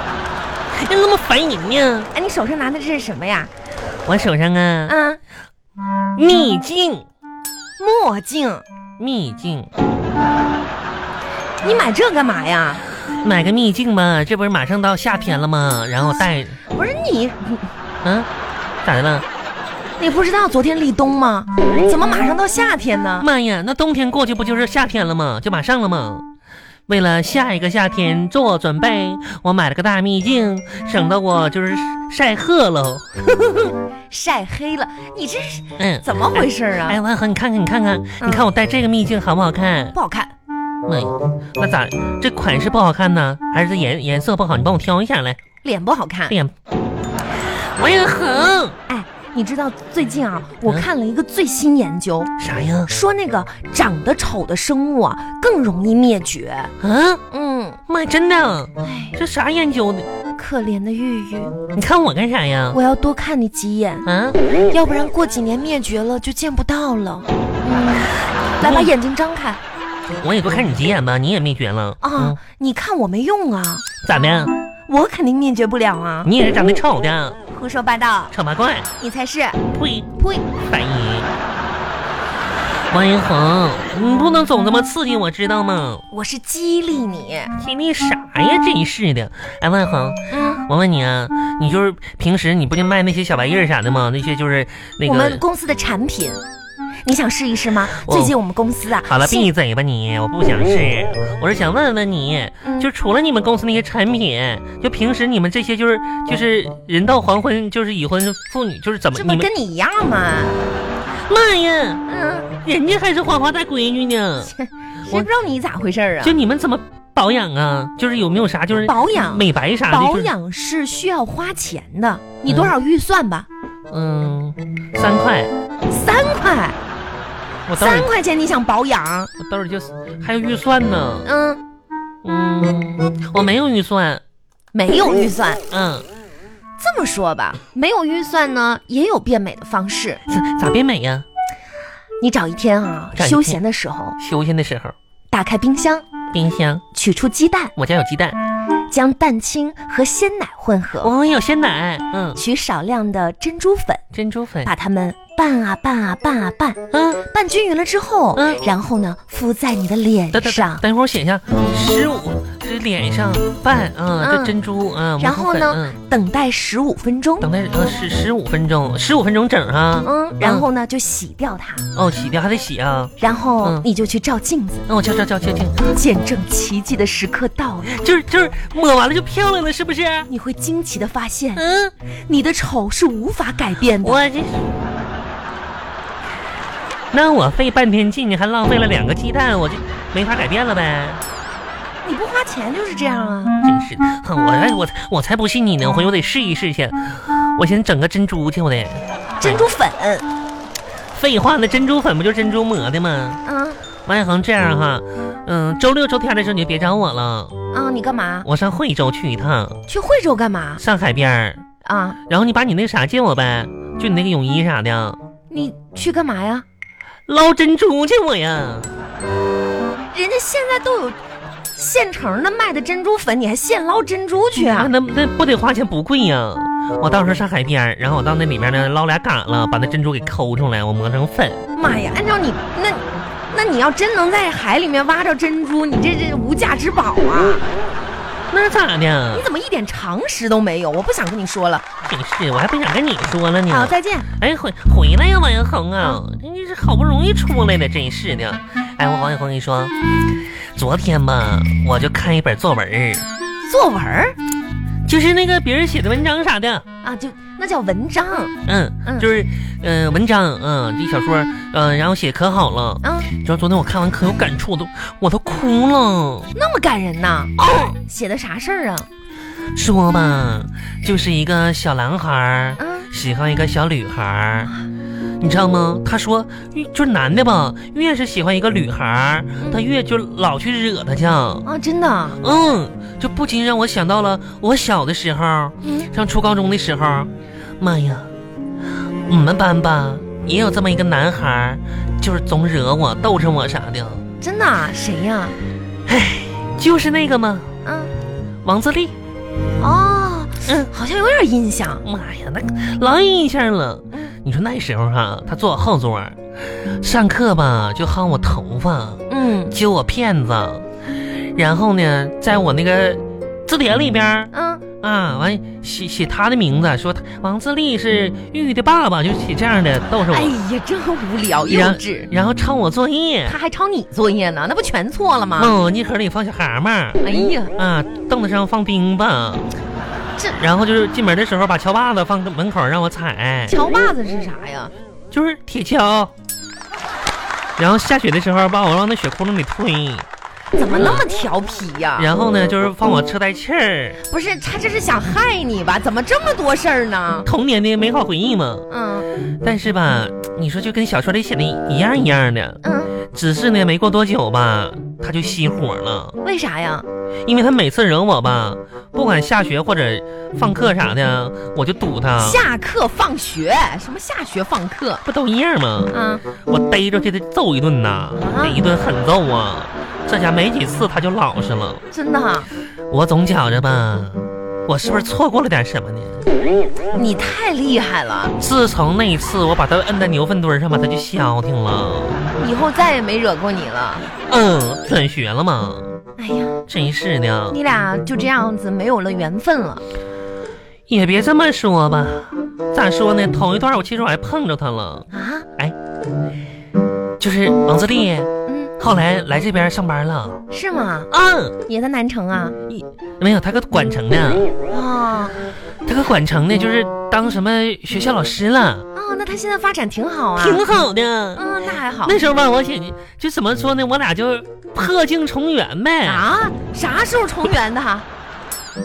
你怎么烦人呢？哎，你手上拿的这是什么呀？我手上啊，嗯，秘境，墨镜，秘境，你买这干嘛呀？买个秘境吧，这不是马上到夏天了吗？然后带，不是你，嗯，咋的了？你不知道昨天立冬吗？怎么马上到夏天呢？妈呀，那冬天过去不就是夏天了吗？就马上了吗？为了下一个夏天做准备，我买了个大秘境，省得我就是晒黑喽。晒黑了，你这是嗯，怎么回事啊？哎，万恒，你看看，你看看，你看我戴这个秘境好不好看？不好看，哎，那咋？这款式不好看呢，还是这颜颜色不好？你帮我挑一下来。脸不好看哎。呀，万恒，哎，你知道最近啊，我嗯看了一个最新研究，啥呀？说那个长得丑的生物啊，更容易灭绝。啊，嗯，妈，真的，哎，这啥研究的？可怜的玉玉，你看我干啥呀？我要多看你几眼，啊，要不然过几年灭绝了就见不到了。嗯，来把眼睛张开我也多看你几眼吧，你也灭绝了啊嗯，！你看我没用啊，咋的？我肯定灭绝不了啊！你也是长得丑的，胡说八道，丑八怪，你才是！呸，呸！烦人。王一恒，你不能总这么刺激我，知道吗？我是激励你。经历啥呀？真是的。哎，万恒，嗯，我问你啊，你就是平时你不就卖那些小玩意儿啥的吗？那些就是那我们个……公司的产品，你想试一试吗？哦最近我们公司啊，好了，新闭嘴吧你！我不想试，我是想问问你，嗯就除了你们公司那些产品，就平时你们这些就是就是人到黄昏就是已婚妇女就是怎么这你不们跟你一样吗？妈呀，嗯，人家还是花花大闺女呢。谁知道你咋回事儿啊就？你们怎么保养啊？就是有没有啥就是保养美白啥的？保就是，养是需要花钱的，你多少预算吧？嗯，三块，三块，我兜三里块钱你想保养？我兜里就还有预算呢。嗯，嗯，我没有预算。没有预算。嗯，这么说吧，没有预算呢，也有变美的方式。咋咋变美呀？你找一天啊，找一天休闲的时候，休闲的时候，打开冰箱，冰箱取出鸡蛋，我家有鸡蛋，将蛋清和鲜奶混合，我有鲜奶，嗯，取少量的珍珠粉。珍珠粉，把它们拌啊拌啊拌啊拌，哎嗯，拌均匀了之后，嗯然后呢敷在你的脸等等等上，等一会儿我写一下，十五这脸上拌，嗯，嗯这珍珠，嗯，然后蘑菇呢粉等待十五分钟嗯，，等待呃十十五分钟，十五分钟整啊，嗯，然后呢就洗掉它，哦，洗掉还得洗啊，哦然后嗯你就去照镜子，那我敲敲敲敲敲。见证奇迹的时刻到了，就是就是抹完了就漂亮了，是不是？你会惊奇的发现，嗯，你的丑是无法改变的。我这。那我费半天劲，还浪费了两个鸡蛋，我就没法改变了呗？你不花钱就是这样啊，真是的，哼我哎我我才不信你呢，我回头我得试一试去。我先整个珍珠去，我得。珍珠粉，嗯废话，那珍珠粉不就珍珠磨的吗？嗯王一恒，这样哈，嗯，周六周天的时候你就别找我了，嗯，你干嘛？我上惠州去一趟，去惠州干嘛上海边儿，啊？然后你把你那啥借我呗，就你那个泳衣啥的，你去干嘛呀？捞珍珠去我呀。人家现在都有现成的卖的珍珠粉，你还现捞珍珠去啊啊？那那不得花钱不贵呀、我到时候上海边儿，然后我到那里面呢捞俩嘎了，把那珍珠给抠出来，我磨成粉。妈呀！按照你那，那你要真能在海里面挖着珍珠，你这这无价之宝啊！嗯那咋你的？怎么一点常识都没有？我不想跟你说了。真是，我还不想跟你说了好，呢。再见。哎，回回来呀，王一恒啊，你这好不容易出来了，真是的。哎，我王一恒，跟你说，昨天吧，我就看一本作文儿，作文儿就是那个别人写的文章啥的，啊，就那叫文章嗯，嗯就是嗯、呃文章，嗯，这小说，嗯、然后写可好了。啊，你知道昨天我看完可有感触，我都我都哭了。那么感人呐！嗯写的啥事儿啊？说吧，就是一个小男孩儿啊，喜欢一个小女孩儿，你知道吗？他说，就是男的吧，越是喜欢一个女孩儿，他越就老去惹她去。嗯啊，真的啊，嗯，这不禁让我想到了我小的时候，嗯上初高中的时候，妈呀，我们班吧也有这么一个男孩儿，就是总惹我、逗着我啥的，真的啊，谁呀？就是那个嘛，嗯，王自立。哦，嗯好像有点印象。妈呀，那个老有印象了。你说那时候哈、他坐我后座儿，上课吧就薅我头发，嗯揪我辫子，然后呢，在我那个字典里边儿嗯，啊，完写写他的名字，说他王自立是玉玉的爸爸，就写这样的逗着哎我，呀，真无聊幼然稚。然后抄我作业。他还抄你作业呢，那不全错了吗？嗯，泥壳里放小蛤蟆，哎呀，啊，凳子上放钉子，这然后就是进门的时候把锹把子放门口让我踩，乔把子是啥呀？就是铁锹。然后下雪的时候把我往那雪窟窿里推，啊怎么那么调皮呀、然后呢就是哦放我车带气儿，不是，他这是想害你吧？怎么这么多事儿呢？童年的美好回忆嘛。嗯但是吧，你说就跟小说里写的一样一样的，嗯，只是呢，没过多久吧，他就熄火了，为啥呀？因为他每次惹我吧，不管下学或者放课啥的，我就堵他，下课放学，什么下学放课不都一样吗？啊？我逮着就得揍一顿呐，得一顿狠揍啊！这家没几次他就老实了，真的啊，我总觉着吧，我是不是错过了点什么呢？你太厉害了，自从那一次我把他摁在牛粪堆上吧，他就消停了，以后再也没惹过你了。嗯，转学了嘛，哎呀，真是的。你俩就这样子没有了缘分了。也别这么说吧，咋说呢？头一段我其实我还碰着他了，啊，就是王自立，嗯，后来来这边上班了。是吗？嗯，也在南城啊？一没有，他搁管城呢，哦他搁管城呢，就是当什么学校老师了，哦，那他现在发展挺好啊，挺好的。嗯，那还好那时候吧，我姐就怎么说呢，我俩就破镜重圆呗。啊。啥时候重圆的？